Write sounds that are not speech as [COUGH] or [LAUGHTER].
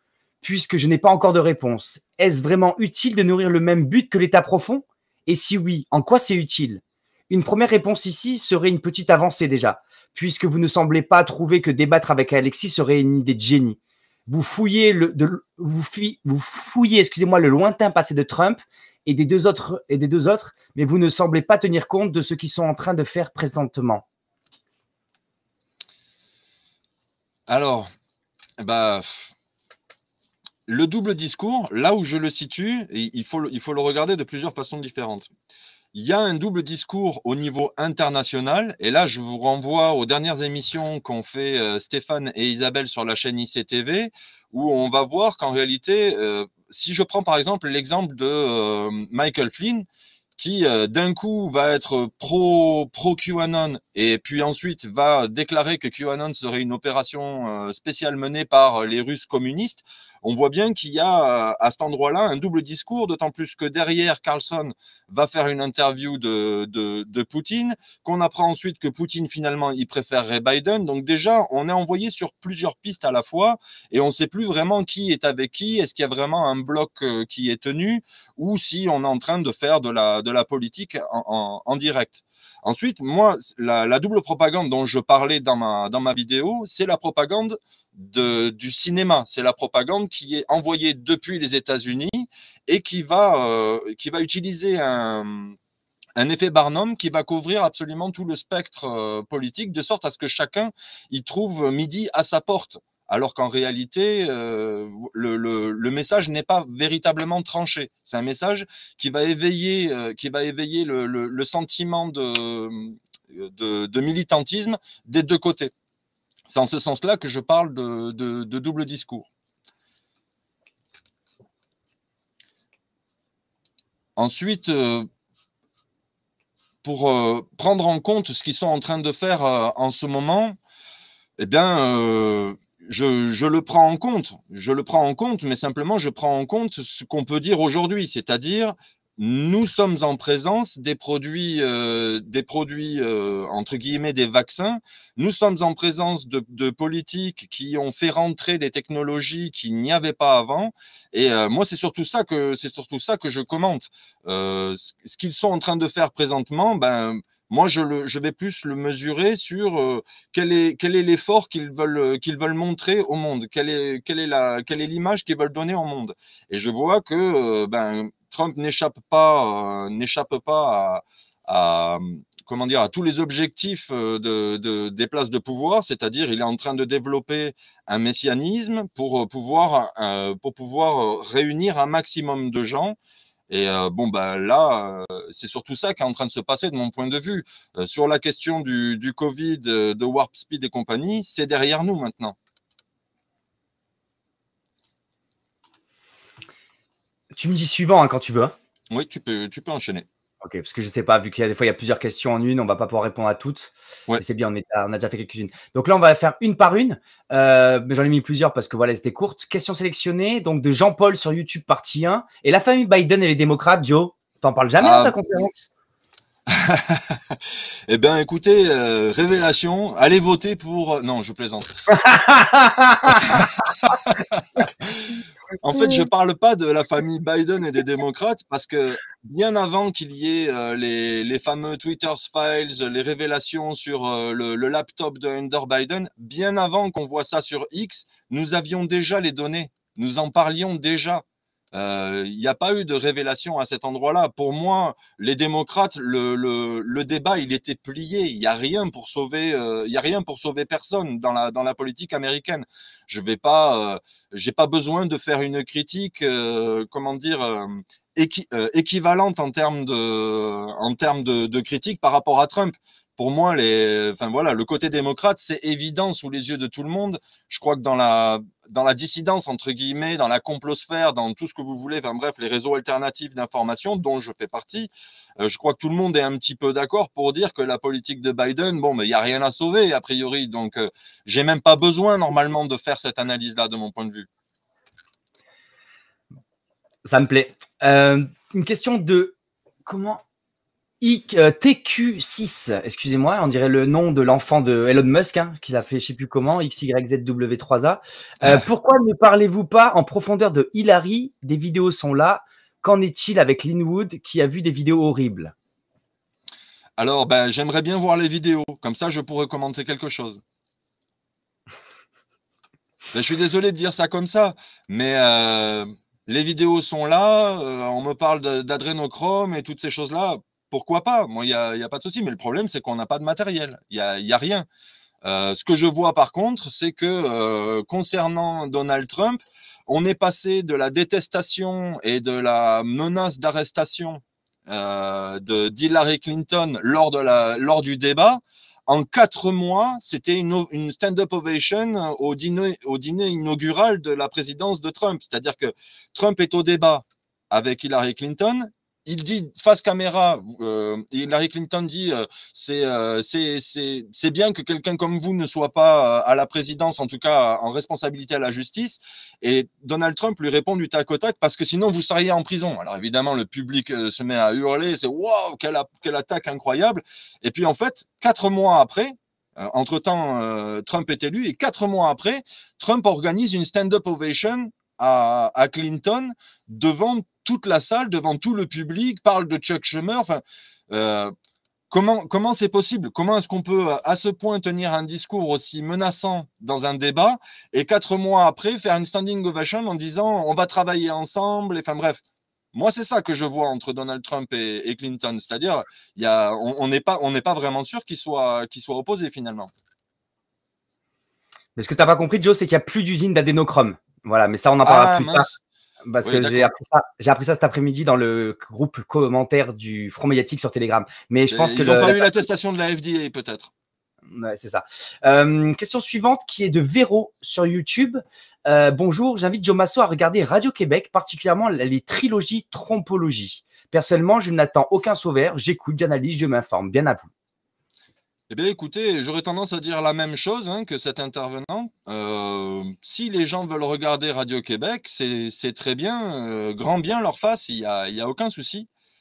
puisque je n'ai pas encore de réponse. Est-ce vraiment utile de nourrir le même but que l'État profond? Et si oui, en quoi c'est utile? Une première réponse ici serait une petite avancée déjà, puisque vous ne semblez pas trouver que débattre avec Alexis serait une idée de génie vous fouillez le, fouillez, excusez-moi, le lointain passé de Trump et des deux autres mais vous ne semblez pas tenir compte de ce qu'ils sont en train de faire présentement. Alors, bah, le double discours, là où je le situe, il faut le regarder de plusieurs façons différentes il y a un double discours au niveau international. Et là, je vous renvoie aux dernières émissions qu'ont fait euh, Stéphane et Isabelle sur la chaîne ICTV, où on va voir qu'en réalité, euh, si je prends par exemple l'exemple de euh, Michael Flynn, qui euh, d'un coup va être pro pro QAnon et puis ensuite va déclarer que QAnon serait une opération euh, spéciale menée par les Russes communistes, on voit bien qu'il y a à cet endroit-là un double discours, d'autant plus que derrière Carlson va faire une interview de, de, de Poutine, qu'on apprend ensuite que Poutine finalement il préférerait Biden. Donc déjà on est envoyé sur plusieurs pistes à la fois et on ne sait plus vraiment qui est avec qui. Est-ce qu'il y a vraiment un bloc qui est tenu ou si on est en train de faire de la de la politique en, direct. Ensuite, moi, la, double propagande dont je parlais dans ma, dans ma vidéo, c'est la propagande de, du cinéma. C'est la propagande qui est envoyée depuis les États-Unis et qui va, euh, qui va utiliser un, un effet Barnum qui va couvrir absolument tout le spectre euh, politique, de sorte à ce que chacun y trouve midi à sa porte alors qu'en réalité, euh, le, message n'est pas véritablement tranché. C'est un message qui va éveiller, euh, le, sentiment de, de, militantisme des deux côtés. C'est en ce sens-là que je parle de, double discours. Ensuite, euh, pour prendre en compte ce qu'ils sont en train de faire en ce moment, eh bien, je, le prends en compte, je le prends en compte, mais simplement je prends en compte ce qu'on peut dire aujourd'hui, c'est-à-dire nous sommes en présence des produits, euh, des produits euh, entre guillemets des vaccins. Nous sommes en présence de, politiques qui ont fait rentrer des technologies qu'il n'y avait pas avant. Et euh, moi, c'est surtout ça que c'est surtout ça que je commente. ce qu'ils sont en train de faire présentement, ben moi, je, vais plus le mesurer sur euh, quel est l'effort qu'ils veulent euh, montrer au monde, quelle est l'image qu'ils veulent donner au monde. Et je vois que euh, ben Trump n'échappe pas à, tous les objectifs de, de des places de pouvoir, c'est-à-dire il est en train de développer un messianisme pour pouvoir réunir un maximum de gens et bon, bah, là, c'est surtout ça qui est en train de se passer de mon point de vue. sur la question du, du Covid, de Warp Speed et compagnie, c'est derrière nous maintenant. Tu me dis suivant hein, quand tu veux. Hein. Oui, tu peux, tu peux enchaîner. Ok, parce que je sais pas, vu qu'il y a des fois il y a plusieurs questions en une, on va pas pouvoir répondre à toutes. Ouais. C'est bien, on, on, a déjà fait quelques-unes. Donc là, on va faire une par une. Euh, mais j'en ai mis plusieurs parce que voilà, c'était courte. Question sélectionnée, donc de Jean-Paul sur YouTube, partie 1. Et la famille Biden et les démocrates, Joe, t'en parles jamais dans ta ah. conférence? [LAUGHS] eh bien, écoutez, euh, révélation, allez voter pour. Non, je plaisante. [LAUGHS] En fait, je parle pas de la famille Biden et des démocrates parce que bien avant qu'il y ait euh, les, les, fameux Twitter Files, les révélations sur euh, le, le, laptop de Hunter Biden, bien avant qu'on voit ça sur X, nous avions déjà les données. Nous en parlions déjà. Euh, il n'y a pas eu de révélation à cet endroit-là. Pour moi, les démocrates, le, débat, il était plié. Il n'y a rien pour sauver, euh, y a rien pour sauver personne dans la politique américaine. Je vais pas, euh, j'ai pas besoin de faire une critique, comment dire. équivalente en termes de en termes de critique par rapport à Trump pour moi, le côté démocrate, c'est évident sous les yeux de tout le monde. Je crois que dans la, dissidence entre guillemets, dans la complosphère, dans tout ce que vous voulez, enfin bref, les réseaux alternatifs d'information dont je fais partie, euh, je crois que tout le monde est un petit peu d'accord pour dire que la politique de Biden, bon, mais il y a rien à sauver a priori. Donc, euh, j'ai même pas besoin normalement de faire cette analyse-là de mon point de vue. Ça me plaît. Euh, une question de comment TQ6, excusez-moi, on dirait le nom de l'enfant de Elon Musk, hein, qu'il a fait je sais plus comment, XYZW3A. Euh, pourquoi ne parlez-vous pas en profondeur de Hillary? Des vidéos sont là. Qu'en est-il avec Linwood qui a vu des vidéos horribles? Alors, ben, j'aimerais bien voir les vidéos, comme ça je pourrais commenter quelque chose. [LAUGHS] Ben, je suis désolé de dire ça comme ça, mais euh, les vidéos sont là, on me parle d'adrénochrome et toutes ces choses-là pourquoi pas? Moi, il n'y a, pas de souci. Mais le problème, c'est qu'on n'a pas de matériel. Il n'y a, rien. Euh, ce que je vois par contre, c'est que euh, concernant Donald Trump, on est passé de la détestation et de la menace d'arrestation euh, de d'Hillary Clinton lors, de la, lors du débat. En quatre mois, c'était une, une stand-up ovation au dîner, au dîner inaugural de la présidence de Trump. C'est-à-dire que Trump est au débat avec Hillary Clinton il dit face caméra, euh, Hillary Clinton dit euh, euh, c'est bien que quelqu'un comme vous ne soit pas à la présidence, en tout cas en responsabilité à la justice. Et Donald Trump lui répond du tac au tac parce que sinon vous seriez en prison. Alors évidemment, le public se met à hurler, c'est waouh, quelle, quelle attaque incroyable. Et puis en fait, quatre mois après, entre-temps, Trump est élu et quatre mois après, Trump organise une stand-up ovation à, Clinton devant toute la salle, devant tout le public, parle de Chuck Schumer. Enfin, euh, comment comment c'est possible? Comment est-ce qu'on peut à ce point tenir un discours aussi menaçant dans un débat et quatre mois après faire une standing ovation en disant on va travailler ensemble Enfin bref. Moi, c'est ça que je vois entre Donald Trump et, Clinton. C'est-à-dire, on n'est pas, on pas vraiment sûr qu'ils soient, qu opposés finalement. Mais ce que tu n'as pas compris, Joe, c'est qu'il n'y a plus d'usine d'adénochrome. Voilà, mais ça, on en parlera ah, plus tard. Parce que j'ai appris ça, j'ai appris ça cet après-midi dans le groupe commentaire du Front médiatique sur Telegram. Mais je pense que ils n'ont pas eu l'attestation de la FDA peut-être. Ouais, c'est ça. Euh, question suivante qui est de Véro sur YouTube. Euh, bonjour, j'invite Joe Masso à regarder Radio Québec, particulièrement les trilogies Trompologie. Personnellement, je n'attends aucun sauveur. J'écoute, j'analyse, je m'informe. Bien à vous. Eh bien, écoutez, j'aurais tendance à dire la même chose hein, que cet intervenant. Euh, si les gens veulent regarder Radio-Québec, c'est très bien, euh, grand bien leur face, il n'y a, a, aucun souci.